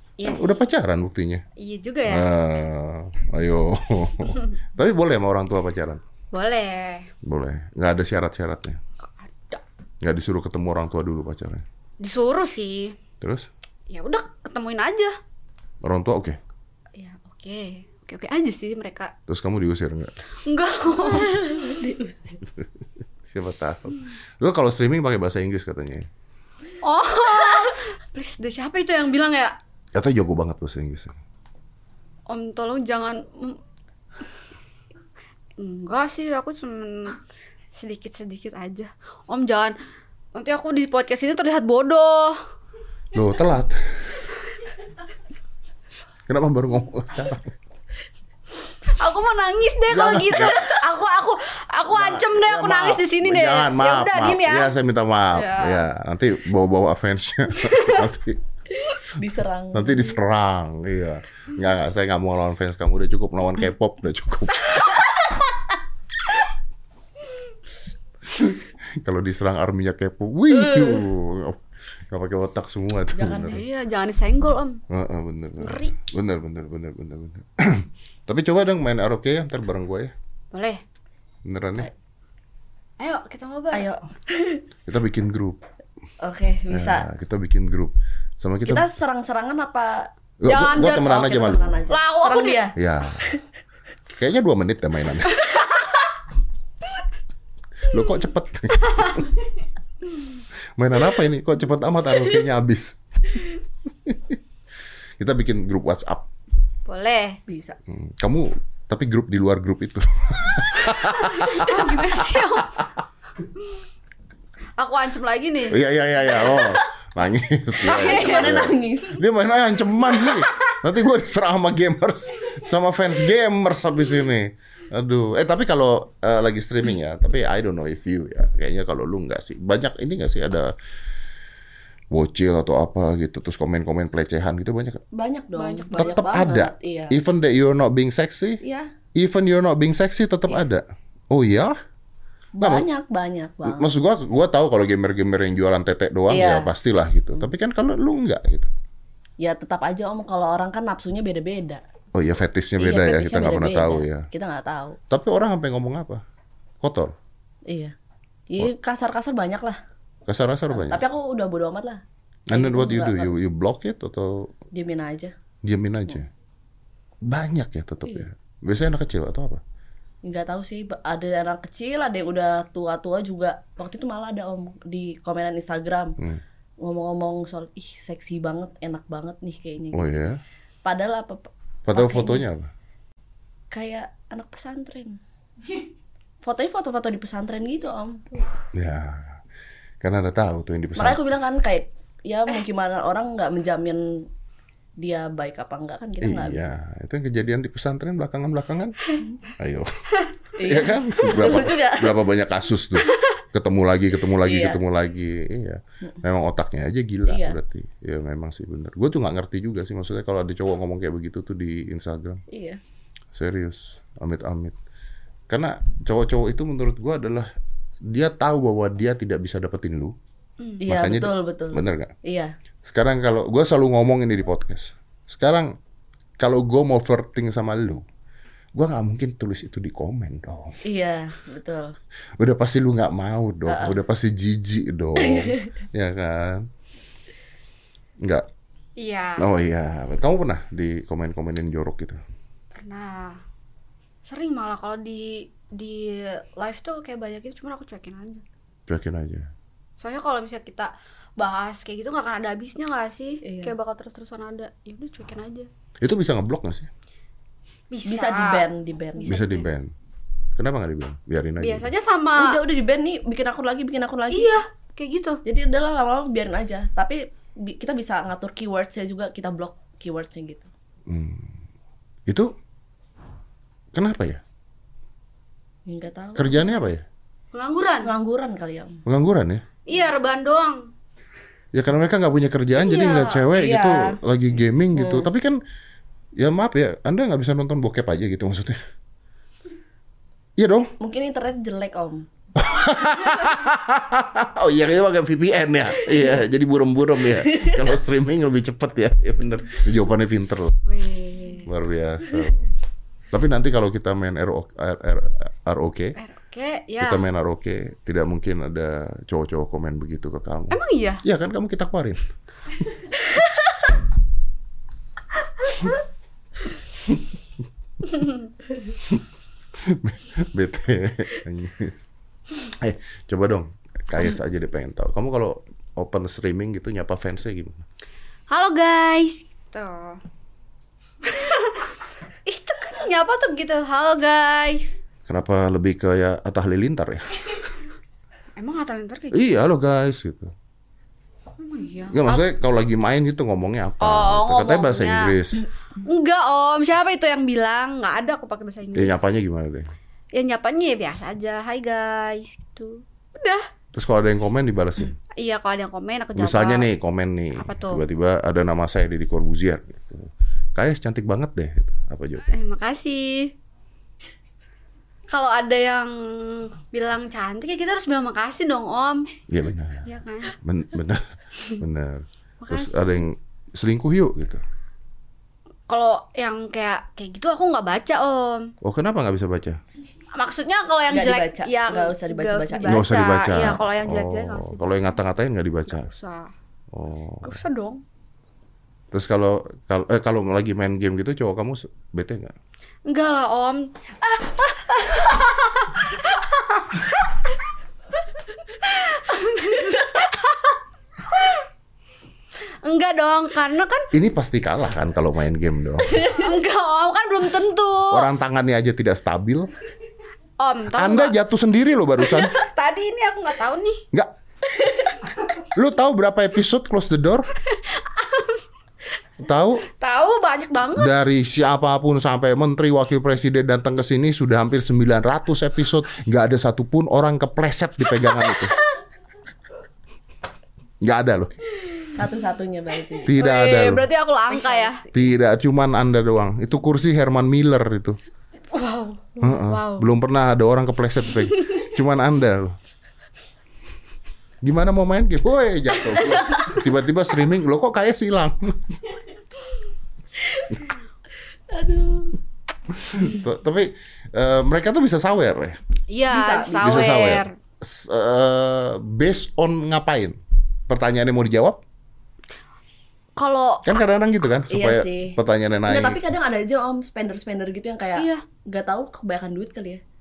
Iya Kan sih. udah pacaran buktinya. Iya juga ya. Eh, ayo. Tapi boleh sama orang tua pacaran? Boleh. Boleh. Nggak ada syarat-syaratnya. Ada. Nggak disuruh ketemu orang tua dulu pacarnya. Disuruh sih. Terus Ya udah ketemuin aja. orang tua oke. Ya oke. Oke oke aja sih mereka. Terus kamu diusir nggak? Enggak. Siapa tahu. Lu kalau streaming pakai bahasa Inggris katanya. oh. Please, deh siapa itu yang bilang ya? Katanya jago banget bahasa Inggris. Om tolong jangan. Enggak sih, aku cuma sedikit-sedikit aja. Om jangan nanti aku di podcast ini terlihat bodoh. Loh, telat. Kenapa baru ngomong sekarang? Aku mau nangis deh kalau Jangan, gitu. Aku aku aku ancam deh Ya, aku maaf. nangis di sini deh. Jangan, maaf, ya udah maaf. diem ya. Ya, saya minta maaf. Ya. Ya, nanti bawa-bawa fansnya. nanti Diserang. nanti diserang. Iya. Enggak, enggak, saya nggak mau lawan fans kamu. Udah cukup lawan K-pop, udah cukup. Kalau diserang arminya K-pop, wih, nggak pakai otak semua tuh. Jangan, bener. Iya, jangan disenggol, Om. Heeh, bener, bener. Ngeri. Bener, bener, bener, bener, bener. Tapi coba dong main karaoke ya, ntar bareng gue ya. Boleh. Beneran ya. Ayo, kita ngobrol. Ayo. Kita bikin grup. Oke, bisa. Ya, kita bikin grup. Sama kita. Kita serang-serangan apa? Gua- gua- Jangan, gua jangan. temenan Oke, aja malu. temenan. Lah, aku dia. Ya. Kayaknya dua menit ya mainannya. Lo kok cepet? Mainan apa ini? Kok cepet amat karaoke-nya habis? kita bikin grup WhatsApp. Boleh. Bisa. Hmm, Kamu tapi grup di luar grup itu. Oh, gimana sih, Om? Aku ancam lagi nih. Iya iya iya iya. Oh, nangis. Iya, iya, Gimana iya. nangis? Dia mainnya ancaman sih. Nanti gue diserang sama gamers, sama fans gamers habis ini. Aduh, eh tapi kalau eh, lagi streaming ya, tapi I don't know if you ya. Kayaknya kalau lu nggak sih. Banyak ini nggak sih ada bocil atau apa gitu, terus komen-komen pelecehan gitu banyak. Banyak dong. Banyak. Banyak Tetap banget. ada. Iya. Even that you're not being sexy, Iya. even you're not being sexy tetap ada. Oh iya? Nah, Banyak, banyak banget. Maksud gua, gua tahu kalau gamer-gamer yang jualan tetek doang ya Iya. pastilah gitu. Tapi kan kalau lu nggak gitu. Ya tetap aja om kalau orang kan nafsunya beda-beda. Oh iya fetishnya Iya, beda ya, fetishnya kita nggak pernah tahu ya. Kita nggak tahu. Tapi orang sampai ngomong apa? Kotor. Iya. Iya kasar-kasar banyak lah. Kasar-kasar banyak. Tapi aku udah bodo amat lah. And then what you do? Enggak, You, you block it atau Diemin aja. diamin aja? Banyak ya tetap Iya. ya. Biasanya anak kecil atau apa? Nggak tahu sih. Ada anak kecil, ada yang udah tua-tua juga. Waktu itu malah ada om di komenan Instagram Hmm. ngomong-ngomong soal ih seksi banget, enak banget nih kayaknya. Oh iya. Padahal apa? Padahal fotonya apa? Kayak anak pesantren. Fotonya foto-foto di pesantren gitu om. Ya. Karena ada tahu tuh yang di Makanya pesantren. aku bilang kan kayak ya mau gimana orang nggak menjamin dia baik apa enggak kan kita nggak bisa. Iya, itu yang kejadian di pesantren belakangan-belakangan. Ayo. Iya. Iya kan? Berapa, berapa banyak kasus tuh. Ketemu lagi, ketemu lagi, Iya. ketemu lagi. Iya. Memang otaknya aja gila Iya. berarti. Ya memang sih bener. Gue tuh nggak ngerti juga sih maksudnya kalau ada cowok ngomong kayak begitu tuh di Instagram. Iya. Serius, amit-amit. Karena cowok-cowok itu menurut gua adalah dia tahu bahwa dia tidak bisa dapetin lu. Iya Makanya betul betul. Bener nggak? Iya. Sekarang kalau gua selalu ngomong ini di podcast. Sekarang kalau gua mau flirting sama lu, gua nggak mungkin tulis itu di komen dong. Iya, betul. Udah pasti lu nggak mau dong. Udah pasti jijik dong. ya kan? Nggak. Iya. Oh iya. Kamu pernah di komen-komenin jorok gitu? Pernah. Sering malah kalau di di live tuh kayak banyak itu cuma aku cuekin aja. Cuekin aja. Soalnya kalau misalnya kita bahas kayak gitu nggak akan ada habisnya nggak sih? Iya. Kayak bakal terus-terusan ada. Ya udah cuekin aja. Itu bisa ngeblok nggak sih? Bisa. Bisa di ban, di ban. Bisa di ban. Kenapa nggak di ban? Biarin aja. Biasanya sama Udah udah di ban nih, bikin akun lagi, bikin akun lagi. Iya, kayak gitu. Jadi udahlah lama-lama biarin aja. Tapi bi- kita bisa ngatur keywordsnya juga, kita blok keywordsnya gitu. Hmm. Itu kenapa ya? Ya, Nggak tahu. Kerjaannya apa ya? Pengangguran. Pengangguran kali ya. Pengangguran ya? Iya, rebahan doang. Ya karena mereka nggak punya kerjaan jadi Iya, ngeliat cewek iya. gitu lagi gaming gitu. Tapi kan ya maaf ya, Anda nggak bisa nonton bokep aja gitu maksudnya. Iya dong. Mungkin internet jelek om. Oh iya ini pakai VPN ya. Iya, jadi burem-burem ya. Kalau streaming lebih cepet ya. Ya bener. Jawabannya pinter loh. Luar biasa. Tapi nanti kalau kita main RO, R, R, ROK, Eh, Oke, ya. kita main ROK, tidak mungkin ada cowok-cowok komen begitu ke kamu. Emang iya? Iya kan kamu kita keluarin. Bete. eh, coba dong. KS aja deh pengen tahu. Kamu kalau open streaming gitu nyapa fansnya gimana? Halo guys. Gitu. Itu kan nyapa tuh gitu. Halo guys. Kenapa lebih kayak Atta Halilintar ya? Emang kata ntar kayak gitu? iya, halo guys gitu. Emang iya. Ya maksudnya kalau lagi main gitu ngomongnya apa? Oh, gitu. Katanya bahasa. Inggris. Enggak om, siapa itu yang bilang? Nggak ada aku pakai bahasa Ya Inggris. nyapanya gimana deh? Ya nyapanya ya biasa aja. Hai guys, gitu. Udah. Terus kalau ada yang komen dibalasin. Iya kalau ada yang komen aku jawab. Misalnya nih komen nih, Apa tuh? tiba-tiba ada nama saya Deddy Corbuzier. Gitu. Kayaknya cantik banget deh. Gitu. Apa jawabnya? Eh, makasih. Kalau ada yang bilang cantik ya kita harus bilang makasih dong om. Iya benar, Iya kan? Ben- benar, benar. Terus ada yang selingkuh yuk gitu. Kalau yang kayak kayak gitu aku nggak baca om. Oh kenapa nggak bisa baca? Maksudnya kalau yang Nggak jelek dibaca. yang Nggak usah dibaca-bacain. Nggak usah dibaca. Iya kalau yang jelek-jelek nggak Oh, usah. kalau yang ngata-ngatain nggak dibaca. Nggak usah. Oh. Nggak usah dong. Terus kalau kalau eh, kalau lagi main game gitu cowok kamu bete nggak? Enggak lah om. Enggak dong, karena kan Ini pasti kalah kan kalau main game dong. enggak om kan belum tentu. Orang tangannya aja tidak stabil. Om, tahu Anda nggak? jatuh sendiri loh barusan. Tadi ini aku nggak tahu nih. Nggak. Lu tahu berapa episode Close the Door? Tahu Tahu banyak banget. dari siapa pun sampai menteri wakil presiden datang ke sini sudah hampir 900 episode nggak ada satupun orang kepleset di pegangan itu. Nggak ada loh. Satu-satunya berarti. Tidak Wih, ada loh. Berarti aku langka ya. Tidak, cuman Anda doang. Itu kursi Herman Miller itu. Wow. Heeh. Wow. Belum pernah ada orang kepleset peg. Cuman Anda loh. Gimana mau main game? Woi, jatuh. Tiba-tiba streaming, lo kok kayak silang. Aduh. Tapi eh, mereka tuh bisa sawer ya. Iya, Bisa, sawer. Bisa sawer. Eh, based on ngapain? Pertanyaannya mau dijawab? Kalau Kan kadang-kadang gitu kan, Iya supaya sih. pertanyaannya naik. Enggak, tapi kadang ada aja om spender-spender gitu yang kayak Iya. nggak tahu kebanyakan duit kali ya.